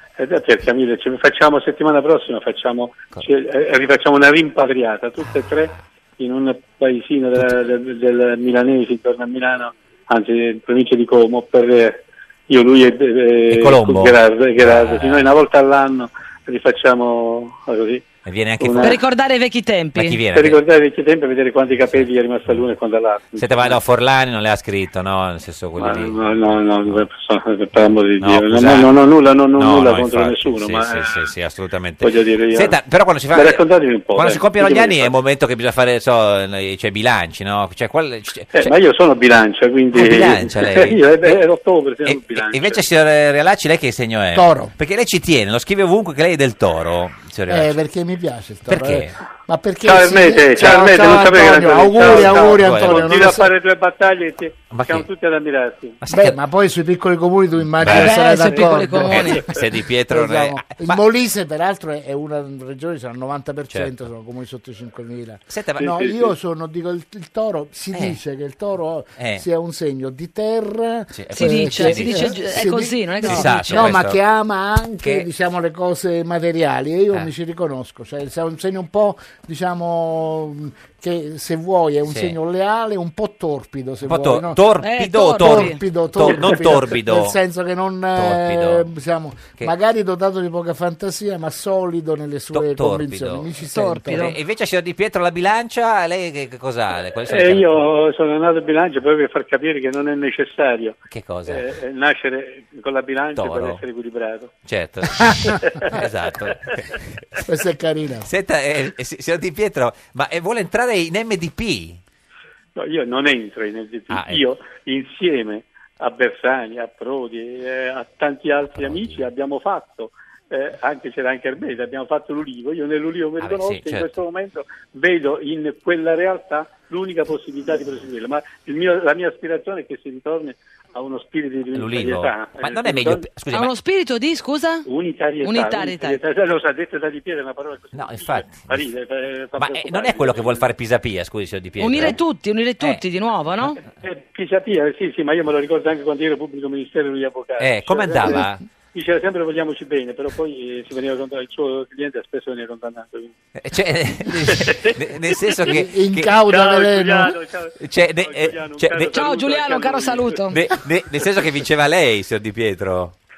Eh, dai, perché, Camille, ci facciamo settimana prossima, facciamo, Cioè, ci- eh, rifacciamo una rimpatriata, tutte e tre in un paesino della- del, del milanese intorno a Milano, anzi in provincia di Como, per eh, io, lui e, eh, E Colombo. Gerardo, eh, Gerardo. Ah. Sì, noi una volta all'anno rifacciamo ah, così. e viene anche Una- Per ricordare i vecchi Ma chi tempi. viene? Per ricordare i vecchi tempi e vedere quanti capelli è rimasto all'uno e quanto all'altro. Senta, ma no, Forlani non le ha scritto, no? Nel senso quello Ma lì. no, no, no, per amor di No, Dio, non, scusate. non ho nulla, non ho No, nulla no, contro infatti, nessuno, sì, ma eh, sì, sì, sì, assolutamente. voglio dire io- eh, Senta, però quando si fa Ma raccontatemi un po', quando dai, Diciamo si compiono gli ditemi anni è il momento che bisogna fare, so, i- cioè, i bilanci, no? Cioè, qual- c- Eh, cioè- ma io sono bilancia, quindi... Ah, bilancia, lei? io ero ero ottobre, sono E bilancia. Invece, signor Realacci, lei che segno è? Toro. Perché lei ci tiene, lo scrive ovunque che lei è del toro. signor Realacci. Eh, perché mi piace sto Perché? eh. Ma perché Ciao si- Ermete, ciao Ermete, non sapevo che Antonio, era auguri, ciao, auguri ciao. Antonio. non Continua lo a so- fare due battaglie e ti- Ma siamo che- tutti ad ammirarti. Beh, ma poi sui piccoli comuni tu immagini Beh, che sarai sui piccoli d'accordo. comuni. Eh, se Di Pietro non è- Diciamo, Il Molise, peraltro, è è una regione, cioè il 90% Certo. sono comuni sotto i 5.000. Senta, ma- no, Sì, sì, io sì. sono, dico, il, il toro, si Eh. dice che il toro Eh. sia un segno di terra. Sì, è cioè, Si eh, dice, che- si dice, eh, è si così, di- non è che no, si dice. No, ma Questo- che ama anche, che- diciamo, le cose materiali e io Ah. mi ci riconosco. Cioè, è un segno un po', diciamo, che se vuoi è un Sì. segno leale, un po' torpido, se Un po' vuoi. tor- no? Eh, torpido o torri? torpido, Tor- non torbido. nel senso che non eh, Torpido. siamo Che- magari dotato di poca fantasia ma solido nelle sue torbido. convinzioni mi ci sento E invece, signor Di Pietro, la bilancia, lei che, che cos'ha? Le- quali sono le Eh, caratteristiche? io sono nato bilancia proprio per far capire che non è necessario Che cosa? eh, nascere con la bilancia Toro. per essere equilibrato. Certo, esatto. questa è carina Senta, eh, eh, si- signor Di Pietro, ma eh, vuole entrare in MDP? No, io non entro in SDP, Ah, ecco. io insieme a Bersani, a Prodi, eh, a tanti altri amici abbiamo fatto, eh, anche c'era anche Ermete, abbiamo fatto l'Ulivo, io nell'Ulivo mi Ah, beh, riconosco, sì, certo. in questo momento vedo in quella realtà l'unica possibilità di proseguirla, ma il mio- la mia aspirazione è che si ritorni a uno spirito di L'Ulivo? unitarietà. Ma eh, non è si meglio... ritorni- Scusi, Ha ma... uno spirito di, scusa? Unitarietà, Unitarietà. unitarietà. Lo sa, detto da Di Pietro è una parola così. No, infatti. Fa ridere, fa- fa Ma eh, non è preoccupare. quello che vuol fare Pisapia, scusi, signor Di Pietro? Eh. Unire tutti, unire tutti di nuovo, no? Eh, Pisapia, sì, sì, ma io me lo ricordo anche quando ero pubblico ministero degli avvocati. Eh, come Cioè, andava? eh, Diceva sempre vogliamoci bene, però poi eh, si veniva condannato, il suo cliente spesso veniva condannato. quindi. Eh, Cioè, ne- nel senso che... in che- cauda Ciao, veleno Giuliano, ciao. Cioè, ne- eh, Giuliano, un cioè, caro ne- Ciao saluto anche Giuliano, a un caro lui. saluto. ne- ne- nel senso che vinceva lei, signor Di Pietro.